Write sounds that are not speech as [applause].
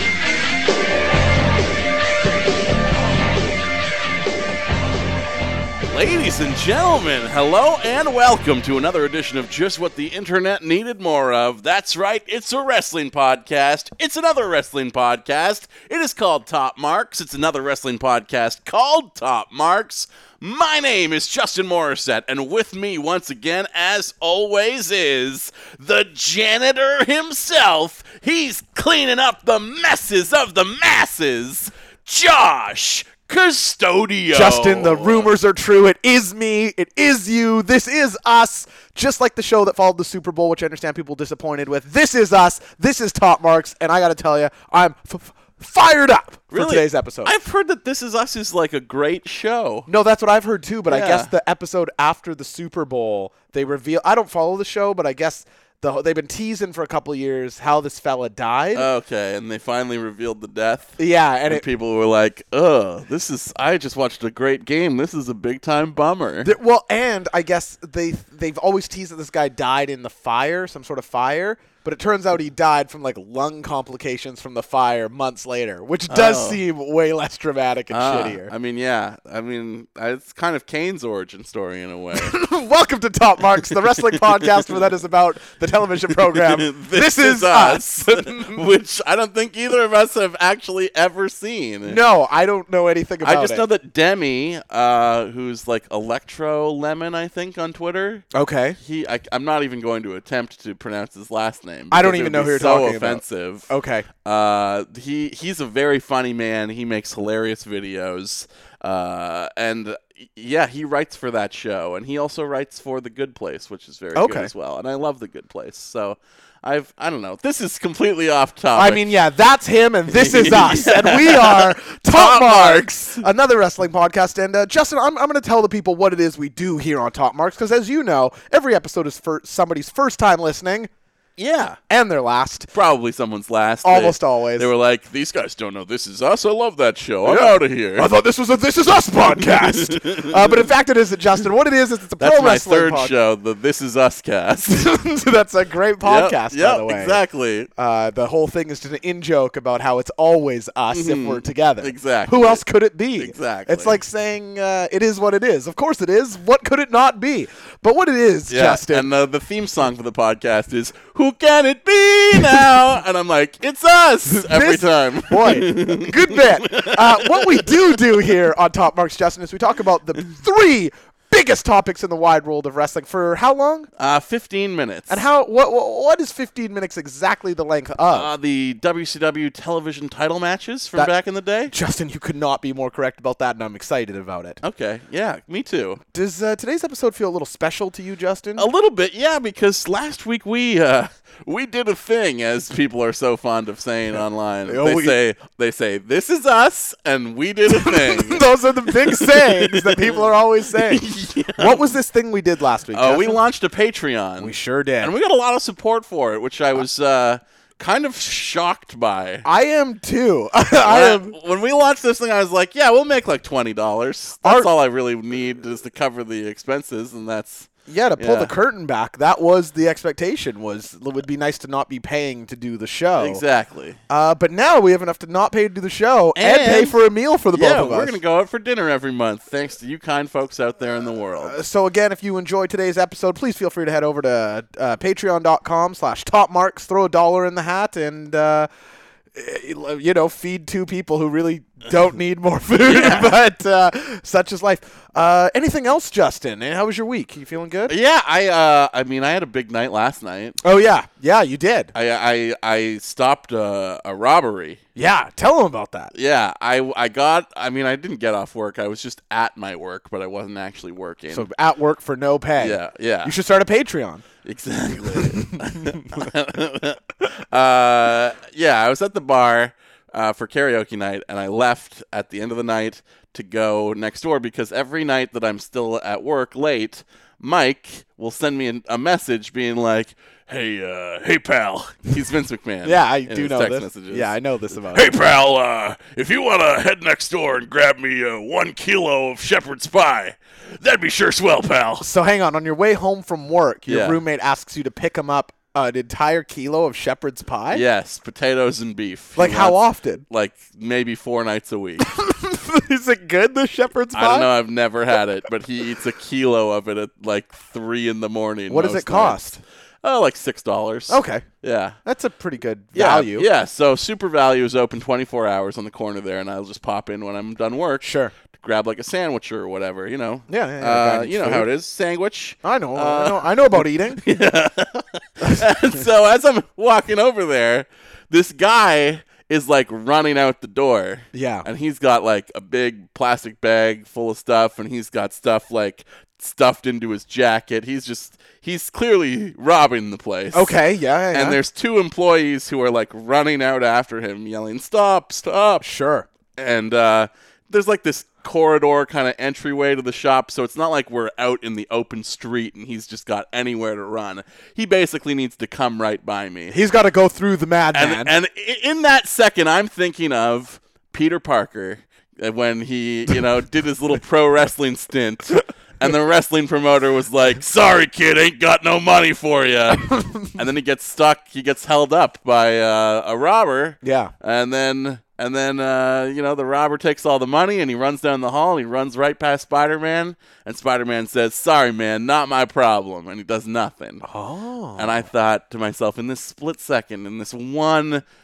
Ladies and gentlemen, hello and welcome to another edition of Just What the Internet Needed More of. That's right, it's a wrestling podcast. It's another wrestling podcast. It is called Top Marks. It's another wrestling podcast called Top Marks. My name is Justin Morissette, and with me once again, as always, is the janitor himself. He's cleaning up the messes of the masses, Josh Custodio. Justin, the rumors are true. It is me. It is you. This is us. Just like the show that followed the Super Bowl, which I understand people disappointed with. This is us. This is Top Marks, and I got to tell you, I'm f- f- fired up for today's episode. I've heard that This Is Us is like a great show. no, that's what I've heard too. But I Yeah. guess the episode after the Super Bowl, they reveal. I don't follow the show, but I guess the they've been teasing for a couple years how this fella died. Okay, and they finally revealed the death. yeah, and And it, people were like, "Ugh, this is." I just watched a great game. This is a big time bummer. There- well, and I guess they they've always teased that this guy died in the fire, some sort of fire, but it turns out he died from like lung complications from the fire months later, which does Oh. seem way less dramatic and Ah, shittier. I mean, yeah. I mean, I- it's kind of Kane's origin story in a way. [laughs] Welcome to Top Marks, [laughs] the wrestling podcast where that is about the television [laughs] program. this, is, us, [laughs] which I don't think either of us have actually ever seen. no, I don't know anything about I just it. know that Demi, uh, who's like Electro Lemon, I think on Twitter. okay. He, I, I'm not even going to attempt to pronounce his last name. I don't because it even would know be who you're so talking about. offensive. Okay. Uh, he he's a very funny man. He makes hilarious videos. Uh, and yeah, he writes for that show, and he also writes for The Good Place, which is very good Okay. as well. And I love The Good Place. So I've I don't know. This is completely off I topic. mean, yeah, that's him, and [laughs] this is us, Yeah. and we are [laughs] Top Top Marks, another wrestling podcast. And uh, Justin, I'm, I'm going to tell the people what it is we do here on Top Marks, because as you know, every episode is for somebody's first time listening yeah. and their last. Probably someone's last. Almost They- always. They were like, these guys don't know this is us. I love that show. I'm Yeah. out of here. I thought this was a This Is Us [laughs] podcast, uh, but in fact, it isn't, Justin. What it is is it's a That's pro my wrestling third pod- show, the This Is Us cast. [laughs] [laughs] that's a great podcast, yep, by the way. Exactly. Uh, the whole thing is just an in joke about how it's always us if we're together. Mm-hmm. Exactly. Who else could it be? Exactly. It's like saying uh, it is what it is. Of course it is. What could it not be? But what it is, Yeah, Justin. And the, the theme song for the podcast is Who Can It Be [laughs] Now? and I'm like, It's us every this- time. Boy, good bit. Uh, what we do do here on Top Marks, Justin, is we talk about the three biggest topics in the wide world of wrestling for how long? [laughs] Uh, 15 minutes. And how what what, what is 15 minutes exactly the length of? Uh, the WCW television title matches from That- back in the day? Justin, you could not be more correct about that, and I'm excited about it. Okay, yeah, me too. Does uh, today's episode feel a little special to you, Justin? A little bit, yeah, because last week we uh, [laughs] we did a thing, as people are so fond of saying online. Yeah, they we- say they say this is us, and we did a thing. [laughs] Those are the [laughs] big sayings that people are always saying. What was this thing we did last week? Uh, we Justin? launched a Patreon. we sure did. and we got a lot of support for it, which I was uh, kind of shocked by. I am too. [laughs] I am. when we launched this thing, I was like, "Yeah, we'll make like twenty dollars. That's Our- all I really need is to cover the expenses, and that's Yeah, to pull Yeah. the curtain back, that was the expectation. Was it would be nice to not be paying to do the show. exactly." Uh, but now we have enough to not pay to do the show and, And- pay for a meal for the yeah, both of us. we're gonna go out for dinner every month, thanks to you kind folks out there in the world. so again if you enjoyed today's episode please feel free to head over to uh, patreon.com slash top marks throw a dollar in the hat and uh, you know feed two people who really don't need more [laughs] food but uh, such is life uh, anything else justin Eh, how was your week you feeling good Yeah, I uh, I mean, I had a big night last night. oh yeah yeah you did I I, I stopped a, a robbery. yeah tell them about that Yeah, I I got. I mean, I didn't get off work. I was just at my work, but I wasn't actually working. so at work for no pay Yeah, yeah. you should start a patreon exactly. [laughs] uh, yeah, I was at the bar uh, for karaoke night, and I left at the end of the night to go next door because every night that I'm still at work late, Mike will send me an, a message being like, "Hey, uh, hey, pal." He's Vince McMahon. yeah i in do his know text this Messages. yeah i know this about Hey it pal, uh, if you wanna head next door and grab me uh, one kilo of shepherd's pie, that'd be sure swell, pal. So hang on, on your way home from work, your Yeah. roommate asks you to pick him up an entire kilo of shepherd's pie. Yes, potatoes and beef. Like He how wants- often? [laughs] Like maybe four nights a week. Is it good the shepherd's pie? I don't know. I've never had it, but he eats a kilo of it at like three in the morning. What does most it cost? nights. Oh, like six dollars. Okay, Yeah. that's a pretty good Yeah, value. Yeah, so Super Value is open 24 hours on the corner there, and I'll just pop in when I'm done work. Sure. To grab like a sandwich or whatever, you know. Yeah, yeah, yeah, uh, guy needs you know how it food. is, sandwich. I know, Uh, I know. I know [laughs] about eating. And [laughs] so as I'm walking over there, this guy is like running out the door. Yeah. And he's got like a big plastic bag full of stuff and he's got stuff like stuffed into his jacket. He's just he's clearly robbing the place. okay, yeah, yeah, yeah. And there's two employees who are like running out after him yelling, "Stop, stop." sure. and uh, there's like this corridor kind of entryway to the shop so it's not like we're out in the open street and he's just got anywhere to run he basically needs to come right by me He's got to go through the madman. and, and i- in that second i'm thinking of peter parker uh, when he you know did his little pro wrestling stint and the wrestling promoter was like sorry kid ain't got no money for you [laughs] and then he gets stuck he gets held up by uh, a robber yeah. and then and then uh, you know the robber takes all the money and he runs down the hall and he runs right past Spider-Man and Spider-Man says, "Sorry, man, not my problem," and he does nothing. Oh. And I thought to myself, in this split second, in this one